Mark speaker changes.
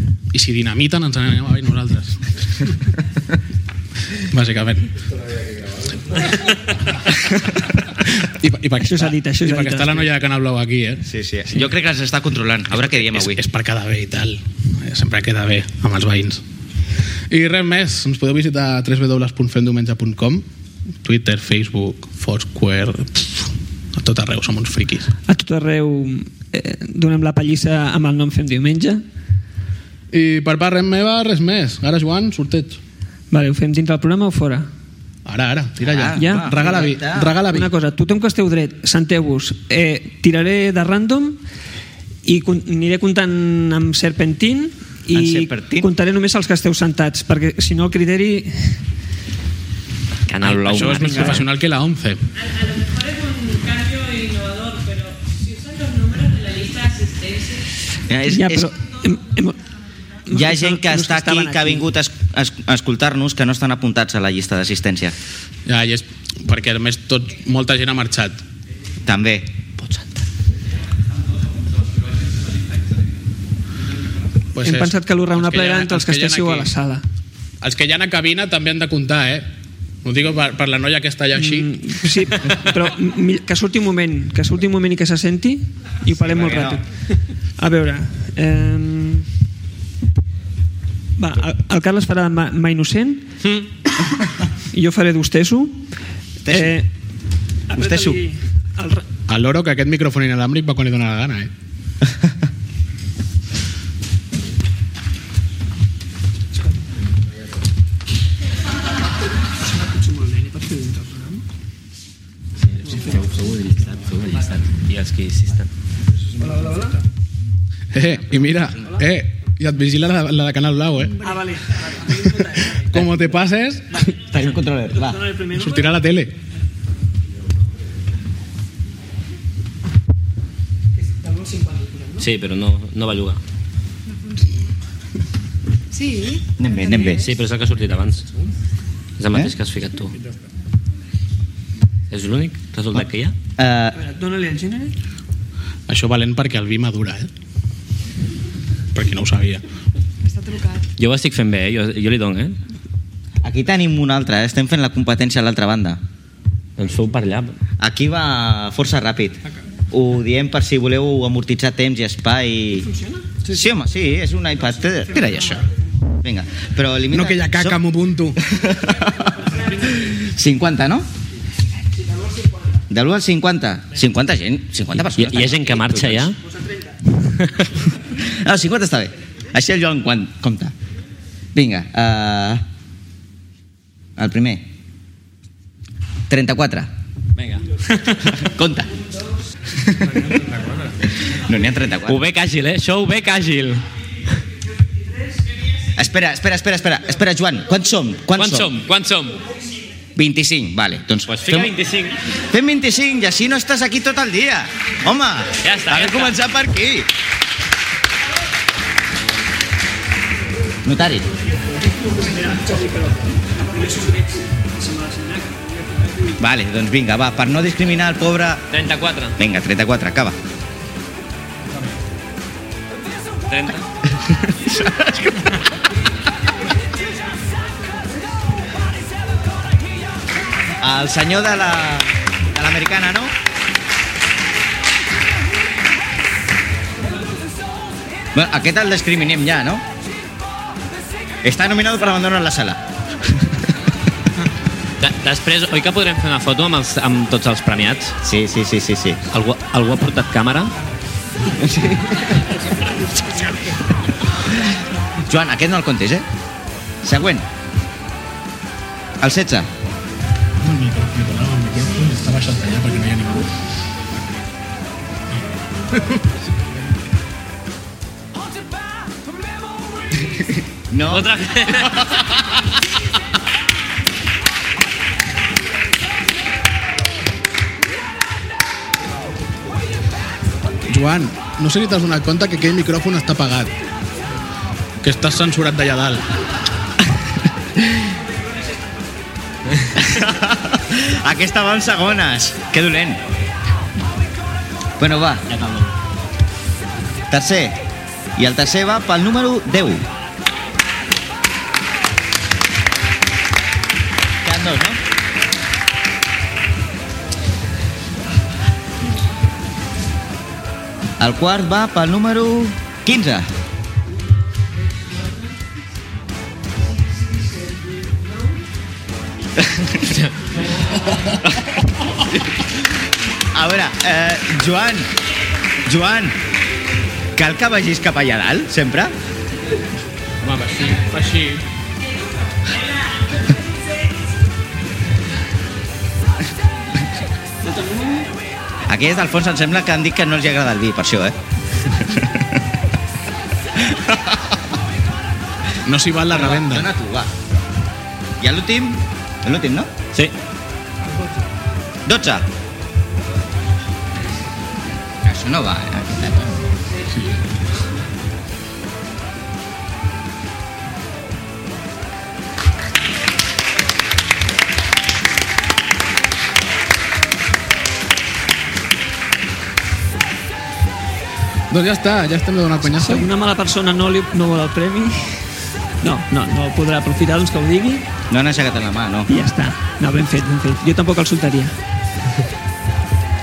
Speaker 1: I si dinamiten ens n'anem a veure nosaltres. bàsicament. I, pa- i perquè
Speaker 2: Això s'ha dit, això
Speaker 1: i
Speaker 2: s'ha
Speaker 1: perquè
Speaker 2: dit.
Speaker 1: està la noia de Canal Blau aquí, eh?
Speaker 3: Sí, sí, sí. Jo crec que ens està controlant. A veure què diem
Speaker 1: És,
Speaker 3: avui.
Speaker 1: és per quedar bé i tal. Eh, Sempre queda bé amb els veïns. I res més, ens podeu visitar a www.femdiumenge.com Twitter, Facebook, Foursquare... Pff, a tot arreu, som uns friquis.
Speaker 2: A tot arreu eh, donem la pallissa amb el nom Fem Diumenge.
Speaker 1: I per part res meva, res més. Ara, Joan, sorteig.
Speaker 2: Vale, ho fem dintre del programa o fora?
Speaker 1: Ara, ara, tira ja.
Speaker 3: Ara,
Speaker 1: Ah, ja.
Speaker 2: va,
Speaker 1: regala vi,
Speaker 3: ja.
Speaker 1: regala vi.
Speaker 2: Una cosa, tothom que esteu dret, senteu-vos. Eh, tiraré de random i con- aniré comptant amb serpentín
Speaker 3: En
Speaker 2: i
Speaker 3: serpentín?
Speaker 2: comptaré només els que esteu sentats perquè si no el criteri
Speaker 4: Canal Blau. eh.
Speaker 1: Això és més
Speaker 4: Marca.
Speaker 1: professional que la
Speaker 5: A,
Speaker 1: 11.
Speaker 5: a lo mejor es un cambio innovador, pero si usan los números de la lista de asistencia,
Speaker 3: Ja, és,
Speaker 2: ja,
Speaker 3: és,
Speaker 2: però, hem, hem,
Speaker 3: hi ha gent que
Speaker 2: els
Speaker 3: està aquí,
Speaker 2: estaven
Speaker 3: que ha vingut a, es, a es- a escoltar-nos, que no estan apuntats a la llista d'assistència.
Speaker 1: Ja, i és perquè a més tot, molta gent ha marxat.
Speaker 3: També.
Speaker 1: Pues
Speaker 2: hem
Speaker 1: és-
Speaker 2: pensat que el
Speaker 3: Doncs
Speaker 2: raonable era entre els que,
Speaker 1: hi ha
Speaker 2: estéssiu a
Speaker 1: aquí.
Speaker 2: la sala
Speaker 1: Els que hi ha a cabina també han de comptar, eh? Ho dic per, per la noia que està allà així. Mm.
Speaker 2: Mm, sí, però mi- que surti un moment que surti un moment i que se senti i ho parlem sí, molt
Speaker 3: perquè no.
Speaker 2: ràpid a veure eh, va, el, el Carles farà de mà, mà innocent
Speaker 3: Mm.
Speaker 2: i jo faré d'hostesso eh,
Speaker 3: Hostesso.
Speaker 2: apreta-li el ra-
Speaker 1: El loro que aquest micròfon inalàmbric va quan li dóna la gana, eh?
Speaker 4: I els que assisten.
Speaker 1: Eh, i mira, eh, i et vigila la, la de Canal Blau, eh?
Speaker 2: ah, vale
Speaker 1: Como te pases,
Speaker 3: Tenim controler, va.
Speaker 2: Dona el primer número.
Speaker 1: sortirà a la tele.
Speaker 4: Sí, però no, no va jugar.
Speaker 3: Anem bé, anem bé.
Speaker 4: Sí, però és el que ha sortit abans. És el mateix
Speaker 3: Eh?
Speaker 4: que has ficat tu. És l'únic resultat que hi ha?
Speaker 3: Eh,
Speaker 2: Dóna-li el gènere.
Speaker 1: Això valent perquè el vi madura, eh? Perquè no ho sabia.
Speaker 6: Està trucat.
Speaker 4: Jo ho estic fent bé, eh? jo, jo li dono, eh?
Speaker 3: aquí tenim un altre, eh? estem fent la competència a l'altra banda.
Speaker 4: Doncs feu per allà.
Speaker 3: Aquí va força ràpid. Ho diem per si voleu amortitzar temps i espai. Funciona? Sí, sí home, sí, és un iPad. Tira-hi això. Vinga, però elimina...
Speaker 1: No que hi ha caca, m'ho punto.
Speaker 3: 50, no? De l'1 al 50. 50 gent, 50
Speaker 4: Hi,
Speaker 3: persones.
Speaker 4: hi ha gent que marxa ja?
Speaker 3: No, 50 Ah, està bé. Així el Joan quan compta. Vinga, uh, el primer. 34.
Speaker 4: Vinga.
Speaker 3: Compte. No n'hi ha 34.
Speaker 4: Ho bec àgil, eh? Això ho bec àgil.
Speaker 3: Espera, espera, espera, espera, espera, Joan. Quants som? Quants,
Speaker 4: Quants som? Quants som?
Speaker 3: 25, vale. Doncs
Speaker 4: Pues fica 25.
Speaker 3: Fem 25 i així no estàs aquí tot el dia. Home,
Speaker 4: Ja està,
Speaker 3: ha de
Speaker 4: ja està.
Speaker 3: començar per aquí. Notari. Vale, doncs vinga, va, per no discriminar el pobre...
Speaker 4: 34.
Speaker 3: Vinga, 34, acaba.
Speaker 4: 30.
Speaker 3: El senyor de la... de l'americana, no? Bueno, aquest el discriminem ja, no? Està nominado per abandonar la sala.
Speaker 4: De després, oi que podrem fer una foto amb, els, amb tots els premiats?
Speaker 3: Sí, sí, sí, sí, sí.
Speaker 4: Algú, algú ha portat càmera?
Speaker 3: Joan, aquest no el comptes, eh? Següent. El 16.
Speaker 1: El micro, el micro, no, el micro està baixat d'allà perquè no hi ha ningú.
Speaker 3: No.
Speaker 4: Otra vez.
Speaker 1: Joan, no sé si t'has donat compte que aquell micròfon està apagat. Que estàs censurat d'allà dalt.
Speaker 3: Aquesta va en segones. Que dolent. Bueno, va. Tercer. I el tercer va pel número 10. Queden dos, no? El quart va pel número 15. A veure, eh, Joan, Joan, cal que vagis cap allà dalt, sempre?
Speaker 1: Home, va així, va així.
Speaker 3: Aquells del fons em sembla que han dit que no els hi agrada el vi, per això, eh?
Speaker 1: No s'hi val la revenda.
Speaker 3: Dona tu, va. I a l'últim? A l'últim, no?
Speaker 4: Sí.
Speaker 3: 12. Això no va, eh?
Speaker 1: Doncs ja està, ja estem de donar
Speaker 2: Si
Speaker 1: penyassa.
Speaker 2: una mala persona no, li, no vol el premi, no, no, no el podrà aprofitar, doncs que ho digui
Speaker 3: No han aixecat la mà, no.
Speaker 2: i ja està. No, ben fet, ben fet. Jo tampoc el soltaria.